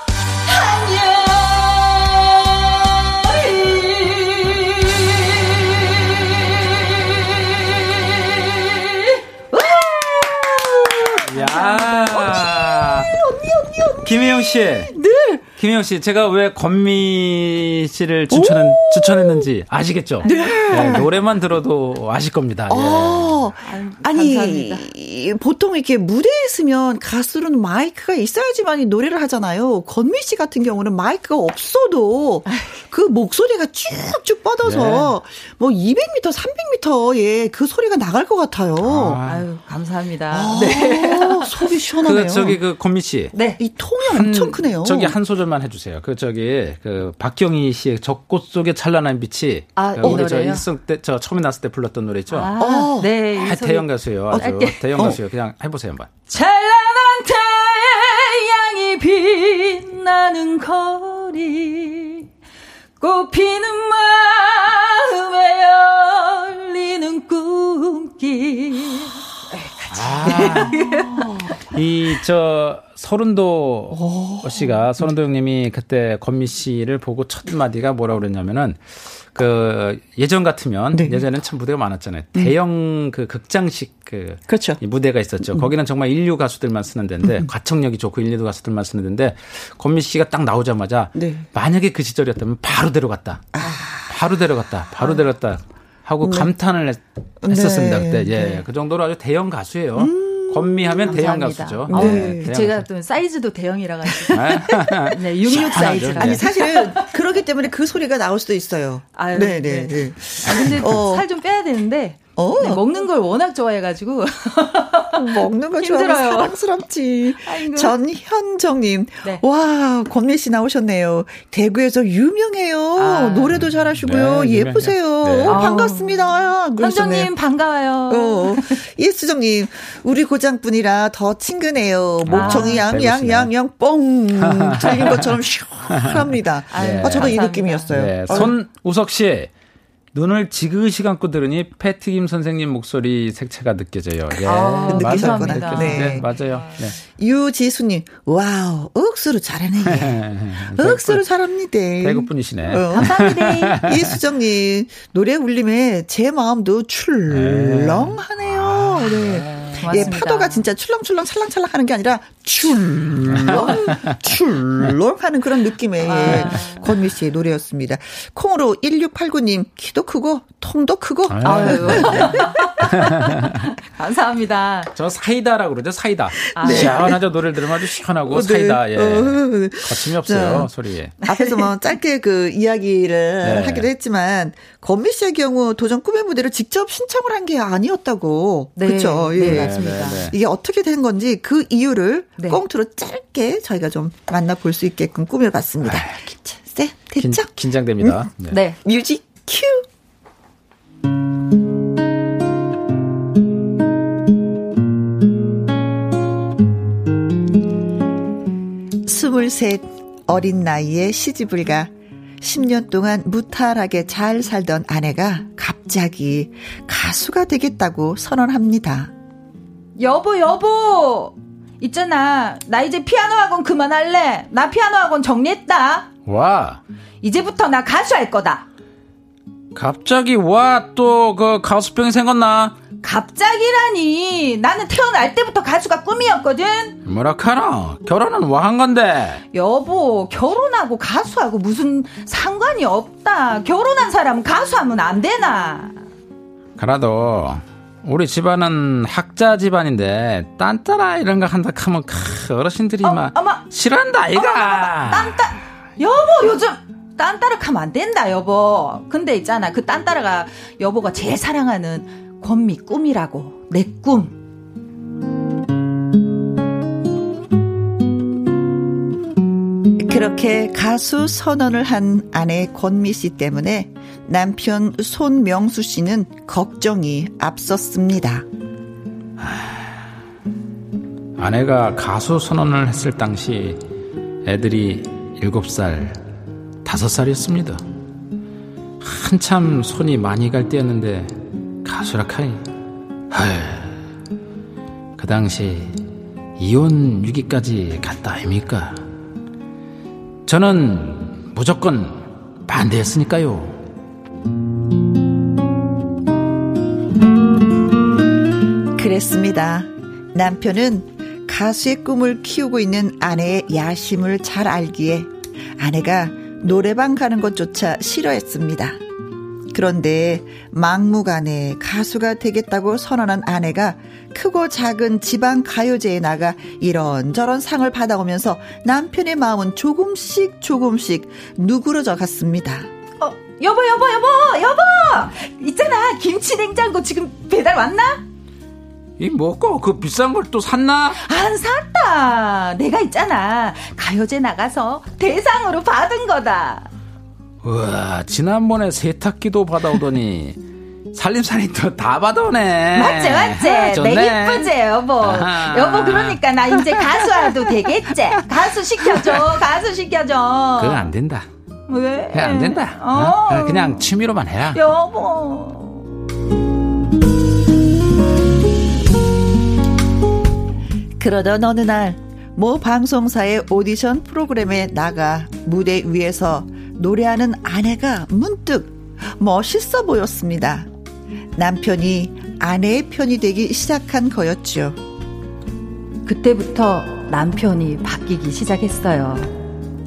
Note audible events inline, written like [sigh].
안녕히 야. 김혜영 씨. 늘. 네. 김혜영 씨, 제가 왜 건미 씨를 추천한, 추천했는지 아시겠죠? 네, 노래만 들어도 아실 겁니다. 예. 어, 아니, 보통 이렇게 무대에 서면 가수로는 마이크가 있어야지만 이 노래를 하잖아요. 건미 씨 같은 경우는 마이크가 없어도 그 목소리가 쭉쭉 뻗어서 네. 뭐 200m, 300m에 그 소리가 나갈 것 같아요. 아유, 감사합니다. 네. 속이 시원하네요. 그, 저기, 그, 건미 씨. 네. 이 통이 엄청 크네요. 저기 한 소절만 해주세요. 그, 저기, 그, 박경희 씨의 적꽃 속에 찬란한 빛이. 아, 그 이 우리 저 노래요? 일승 때, 저 처음에 났을 때 불렀던 노래 있죠? 아, 어. 네. 이 소리- 대형 가수예요. 아주. 네. 대형 가수예요. 그냥 해보세요, 한번. 찬란한 태양이 빛나는 거리 꽃피는 마음에 열리는 꿈길 이 저 서른도 씨가 서른도 형님이 그때 건미 씨를 보고 첫 마디가 뭐라 그랬냐면은 그 예전 같으면 네. 예전에는 참 무대가 많았잖아요. 대형 그 극장식 그 음. 그렇죠. 음. 이 무대가 있었죠. 거기는 정말 인류 가수들만 쓰는 데인데 가창력이 좋고 인류 가수들만 쓰는 데인데 건미 씨가 딱 나오자마자 네. 아. 만약에 그 시절이었다면 바로 데려갔다. 바로 데려갔다. 바로 데려갔다. 하고 감탄을 했, 었습니다 네, 음, 그때 예, 그 정도로 아주 대형 가수예요. 건미하면 대형 감사합니다. 가수죠. 어, 아. 아우, 네, 대형 제가 또 사이즈도 대형이라 가지고 가수. [laughs] 네, 66 사이즈라. 네. 아니 사실은 그렇기 때문에 그 소리가 나올 수도 있어요. 아유, 네, 네, 네. 네. 아, 근데 어. 살 좀 빼야 되는데 어, 네, 먹는 걸 워낙 [laughs] 좋아해가지고 먹는 거 좋아하면 힘들어요. 사랑스럽지. [laughs] 아이고. 전현정님, 네. 와 권미 씨 나오셨네요. 대구에서 유명해요. 아. 노래도 잘하시고요. 네, 유명해요. 예쁘세요. 네. 어, 반갑습니다. 그러시네요. 선정님 반가워요. [laughs] 어, 예수정님, 우리 고장뿐이라 더 친근해요. 목청이 아, 양양양양 뻥 [laughs] 뚫린 것처럼 시원합니다. [laughs] 아유, 아, 저도 이 감사합니다. 느낌이었어요. 네, 손우석 씨. 눈을 지그시 감고 들으니 패트김 선생님 목소리 색채가 느껴져요. 예. 아, 맞아요. 느끼셨구나. 느껴져요. 네. 네, 맞아요. 네. 유지수님, 와우, 억수로 [laughs] 잘하네. 억수로 잘합니다. 대구 분이시네. 어. [laughs] 감사합니다. 이수정님, 노래 울림에 제 마음도 출렁하네요. 네. 예, 아, 고맙습니다. 파도가 진짜 출렁출렁 찰랑찰랑 하는 게 아니라 [laughs] 출렁 출렁 하는 그런 느낌의 아. 예, 권미 씨의 노래였습니다. 콩으로 1689님 키도 크고 통도 크고 아유. 네. [laughs] 감사합니다. 저 사이다라고 그러죠. 사이다. 네. 아. 시원하죠. 노래를 들으면 아주 뭐 시원하고 네. 사이다. 예. 어. 거침이 없어요. 자. 소리에. 앞에서 뭐 짧게 그 이야기를 네. 하기도 했지만 권미 씨의 경우 도전 꿈의 무대를 직접 신청을 한 게 아니었다고 네, 그렇죠. 예. 네, 맞습니다. 네, 네. 이게 어떻게 된 건지 그 이유를 네. 꽁트로 짧게 저희가 좀 만나볼 수 있게끔 꾸며봤습니다. 자, 네, 긴, 됐죠? 긴장됩니다. 음. 네. 네. 뮤직 큐. 스물셋 어린 나이에 시집을 가 10년 동안 무탈하게 잘 살던 아내가 갑자기 가수가 되겠다고 선언합니다. 여보 여보 있잖아 나 이제 피아노 학원 그만할래. 나 피아노 학원 정리했다. 네. 와. 이제부터 나 가수 할 거다. 갑자기 와 또 그 가수병이 생겼나? 갑자기라니 나는 태어날 때부터 가수가 꿈이었거든. 뭐라카노? 결혼은 와 한 건데. 여보 결혼하고 가수하고 무슨 상관이 없다. 결혼한 사람은 가수하면 안 되나. 그래도 우리 집안은 학자 집안인데 딴따라 이런 거 한다 하면 크, 어르신들이 어, 막 어머. 싫어한다 아이가. 딴따 여보 요즘 딴따라 가면 안 된다 여보 근데 있잖아 그 딴따라가 여보가 제일 사랑하는 권미 꿈이라고 내 꿈 그렇게 가수 선언을 한 아내 권미 씨 때문에 남편 손명수 씨는 걱정이 앞섰습니다. 아내가 가수 선언을 했을 당시 애들이 7살, 5살이었습니다. 한참 손이 많이 갈 때였는데 가수라 카니. 헐. 그 당시 이혼 위기까지 갔다 아닙니까? 저는 무조건 반대했으니까요. 그랬습니다. 남편은 가수의 꿈을 키우고 있는 아내의 야심을 잘 알기에 아내가 노래방 가는 것조차 싫어했습니다. 그런데 막무가내 가수가 되겠다고 선언한 아내가 크고 작은 지방 가요제에 나가 이런저런 상을 받아오면서 남편의 마음은 조금씩 조금씩 누그러져 갔습니다. 어, 여보 여보 여보 여보 있잖아 김치 냉장고 지금 배달 왔나? 이 뭐고 그 비싼 걸 또 샀나? 안 샀다 내가 있잖아 가요제 나가서 대상으로 받은 거다 우와 지난번에 세탁기도 받아오더니 살림살이도 다 받아오네 맞지 맞지 아, 좋네. 내 이쁘지 여보 아하. 여보 그러니까 나 이제 가수해도 되겠지 가수 시켜줘 가수 시켜줘 그건 안 된다 왜? 그건 안 된다 어. 어, 그냥 취미로만 해라 여보. 그러던 어느 날 모 방송사의 오디션 프로그램에 나가 무대 위에서 노래하는 아내가 문득 멋있어 보였습니다. 남편이 아내의 편이 되기 시작한 거였죠. 그때부터 남편이 바뀌기 시작했어요.